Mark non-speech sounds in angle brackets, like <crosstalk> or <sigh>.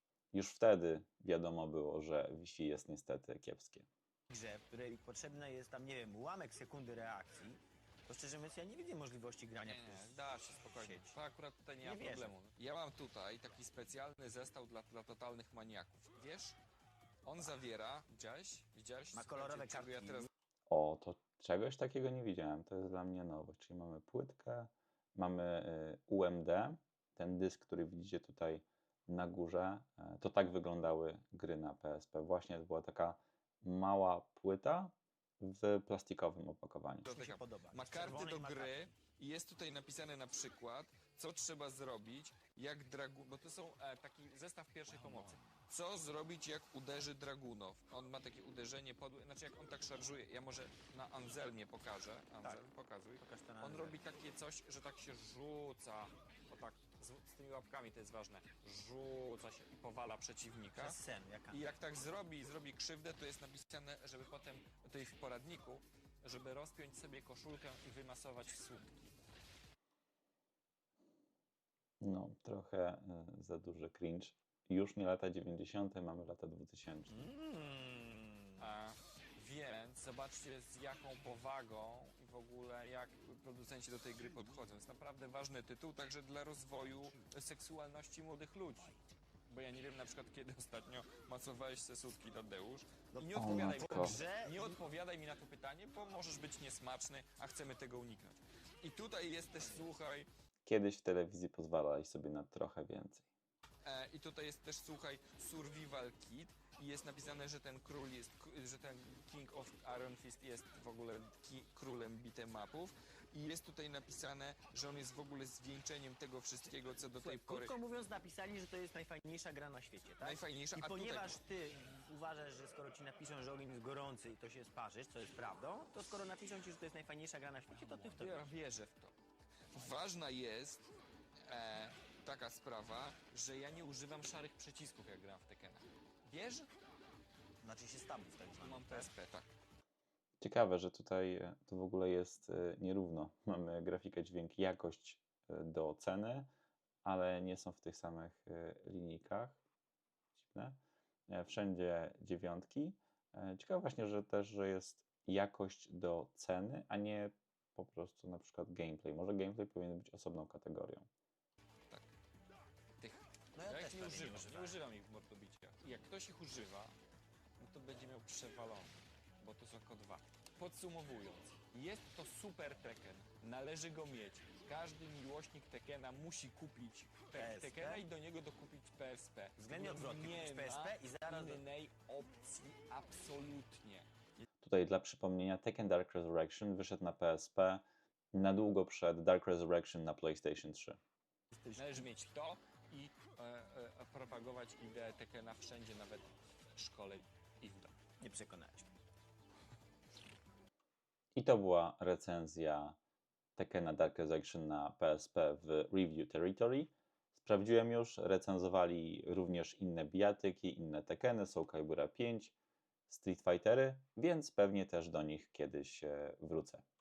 Już wtedy wiadomo było, że Wi-Fi jest niestety kiepskie. grze, w której potrzebny jest tam, nie wiem, ułamek sekundy reakcji, To szczerze mówiąc, ja nie widzę możliwości grania Nie, nie, przez da się spokojnie. sieć. To akurat tutaj nie, Nie ma wierzę. problemu. Ja mam tutaj taki specjalny zestaw dla, dla totalnych maniaków. Wiesz, on zawiera, widziałeś? Widziałeś? Ma Słuchajcie, kolorowe czego ja kartki. teraz O, to czegoś takiego nie widziałem. To jest dla mnie nowe. Czyli mamy płytkę, mamy y, UMD, ten dysk, który widzicie tutaj na górze. e, To tak wyglądały gry na PSP. Właśnie to była taka mała płyta w plastikowym opakowaniu. mi się podoba. Ma karty do gry i jest tutaj napisane na przykład, co trzeba zrobić, jak dragun... Bo to są e, taki zestaw pierwszej pomocy. Co zrobić, jak uderzy Dragunow? On ma takie uderzenie podłe, znaczy jak on tak szarżuje, ja może na Anselmie pokażę. Anselm, pokazuj. Pokaż to na On robi takie coś, że tak się rzuca, o tak, z, z tymi łapkami to jest ważne, rzuca się i powala przeciwnika. Przez sen, jaka? I jak tak zrobi zrobi krzywdę, to jest napisane, żeby potem tutaj w poradniku, żeby rozpiąć sobie koszulkę i wymasować słupki. No, trochę y, za duży cringe. Już nie lata 90., mamy lata 2000. Mm. A, więc zobaczcie z jaką powagą i w ogóle jak producenci do tej gry podchodzą. Jest naprawdę ważny tytuł, także dla rozwoju seksualności młodych ludzi. Bo ja nie wiem na przykład kiedy ostatnio masowałeś se słupki Tadeusz. I nie O odpowiadaj, matko. Grze nie odpowiadaj mi na to pytanie, bo możesz być niesmaczny, a chcemy tego uniknąć. I tutaj jest też, słuchaj, Kiedyś w telewizji pozwalali sobie na trochę więcej. E, I tutaj jest też, słuchaj, Survival Kit i jest napisane, że ten król jest, że ten King of Iron Fist jest w ogóle ki, królem beat'em-upów i jest tutaj napisane, że on jest w ogóle zwieńczeniem tego wszystkiego, co do tej Słuchaj, pory krótko mówiąc napisali, że to jest najfajniejsza gra na świecie, tak? najfajniejsza, I a tutaj... ponieważ ty uważasz, że skoro ci napiszą, że ogień jest gorący i to się sparzysz, co jest prawdą, to skoro napiszą ci, że to jest najfajniejsza gra na świecie, to ty w to Ja wierzę w to. Ważna jest e, taka sprawa, że ja nie używam szarych przycisków, jak gram w Tekena. Wiesz? Znaczy się stabów tak zwanych. Mam PSP, tak. Ciekawe, że tutaj e, to w ogóle jest e, nierówno. <laughs> Mamy grafikę, dźwięk, jakość e, do ceny, ale nie są w tych samych linijkach. Dziwne. Wszędzie dziewiątki. Ciekawe właśnie, że też, że jest jakość do ceny, a nie po prostu na przykład gameplay. Może gameplay powinien być osobną kategorią. Tych No Ja, ja, ich też nie prawie używam, nie używam ich w mordobicia. I Jak ktoś ich używa, no to będzie miał przewalone, bo to są kod 2. Podsumowując, jest to super Tekken, należy go mieć. Każdy miłośnik Tekena musi kupić te PSP? Tekena i do niego dokupić PSP. Względnie odwrotnie, Nie kupić PSP i zaraz do- innej opcji, absolutnie. Tutaj dla przypomnienia Tekken Dark Resurrection wyszedł na PSP na długo przed Dark Resurrection na PlayStation 3. Należy mieć to i e, e, propagować ideę Tekena wszędzie, nawet w szkole i w domu. Nie przekonałeś mnie. I to była recenzja Tekkena Dark Resurrection na PSP w Review Territory. Sprawdziłem już, recenzowali również inne bijatyki, inne Tekkeny, Soul Calibura 5, Street Fightery, więc pewnie też do nich kiedyś wrócę.